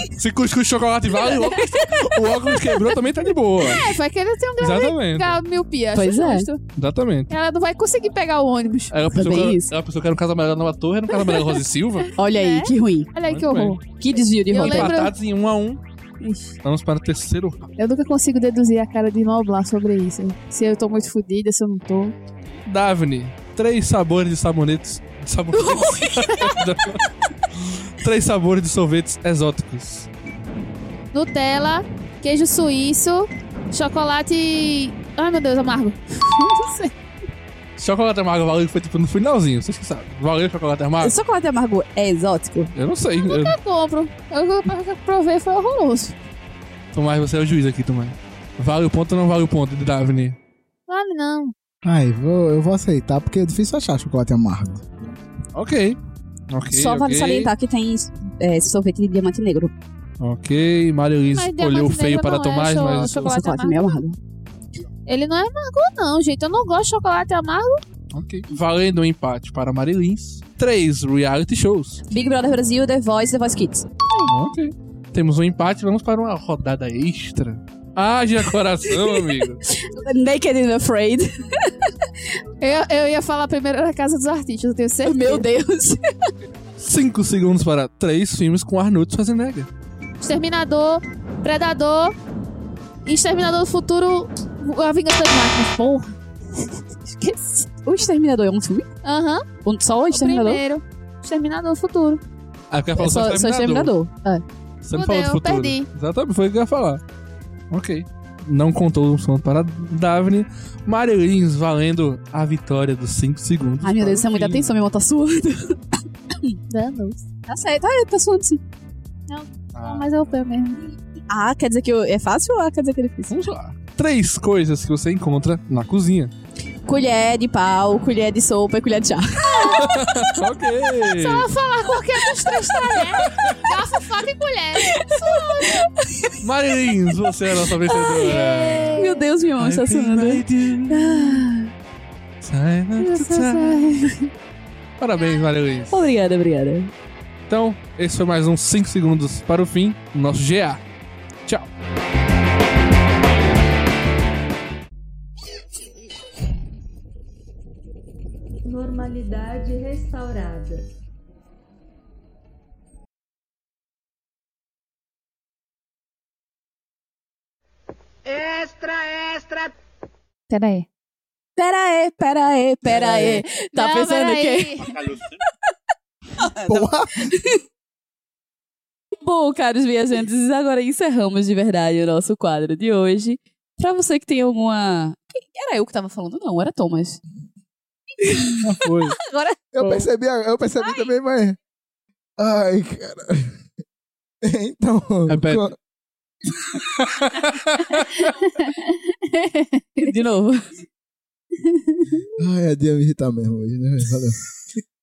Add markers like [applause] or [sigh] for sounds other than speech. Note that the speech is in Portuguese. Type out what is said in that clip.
Se cuscuz com chocolate vale, o óculos, o óculos quebrou também tá de boa. É, vai querer ter um grau Exatamente. de miopia. acho Pois é. justo. Exatamente. Ela não vai conseguir pegar o ônibus. Aí Ela pensou, Também que era, isso. ela pensou que era um caso amarelo na Nova Torre, era um caso amarelo Rosa e Silva. Olha aí, Né? que ruim. Olha aí que Muito horror. Que desvio de Eu rota. lembro- Empatados em um a um. Ixi. Vamos para o terceiro round. Eu nunca consigo deduzir a cara de Noblar sobre isso. Se eu tô muito fodida, se eu não tô. Daphne, três sabores de sabonetes. [laughs] De sabonetes. três sabores de sorvetes exóticos. Nutella, queijo suíço, chocolate. Ai meu Deus, amargo. [laughs] Não sei. Chocolate amargo valeu que foi tipo no finalzinho, vocês que sabem. Valeu chocolate O amargo? chocolate amargo é exótico? Eu não sei. Eu Eu, compro. Eu, eu, eu provei, foi horroroso. Tomás, você é o juiz aqui, Tomás. Vale o ponto ou não vale o ponto de Daphne? Ah, não. Ai, vou, eu vou aceitar, porque é difícil achar chocolate amargo. Ok. Ok. Só vale ok. salientar que tem é, sorvete de diamante negro. Ok, Mário Liz Mas olhou diamante feio negro para não é Tomás, cho- mas. O chocolate chocolate amargo. meio amargo. Ele não é amargo, não, gente. Eu não gosto de chocolate amargo. Ok. Valendo um empate para Mário Liz. Três reality shows. Big Brother Brasil, The Voice, The Voice Kids. Ok. Temos um empate, vamos para uma rodada extra. Haja [laughs] coração, amigo. Naked and Afraid. Eu, eu ia falar primeiro na casa dos artistas, eu tenho certeza. Meu Deus. Cinco segundos para três filmes com Arnold Schwarzenegger. Exterminador, Predador, Exterminador do Futuro, A Vingança das Máquinas. Porra. Esqueci. O Exterminador é um filme? Aham, Um- Só o o Exterminador? primeiro. Exterminador do Futuro. Ah, porque ela É falou só, só o Exterminador. É. Você não Fudeu, falou do futuro. perdi. Exatamente, foi o que eu ia falar. Ok. Não contou o som para Daphne. Mario Lins valendo a vitória dos 5 segundos. Ai, meu Deus, isso é muita Para o fim. atenção, meu irmão tá suando. Dando. [laughs] Tá certo, ah, tá suando sim. Ah, Mas é o pé mesmo. Ah, quer dizer que eu- é fácil ou ah, quer dizer que é difícil? vamos lá. Três coisas que você encontra na [laughs] cozinha. Colher de pau, colher de sopa e colher de chá. ok. Falar qualquer é dos três tá, né? talheres. Garfo, faca e colher. Mario Lins, você é a nossa vencedora. Meu Deus, meu irmão, I está think suando. I do. Ah. Silent Parabéns, Mario Lins. Obrigada, obrigada. Então, esse foi mais uns 5 segundos para o fim do nosso GA. Tchau. Normalidade restaurada. Pera aí. Pera aí, pera aí, pera aí. Tá pensando o quê? Porra! Bom, caros viajantes, agora encerramos de verdade o nosso quadro de hoje. Pra você que tem alguma Era eu que tava falando, não, era Thomas. Agora. Eu percebi, eu percebi também, mas. Ai, cara. [laughs] Então. co- De novo. Ai, a Dia me irritar mesmo hoje, né?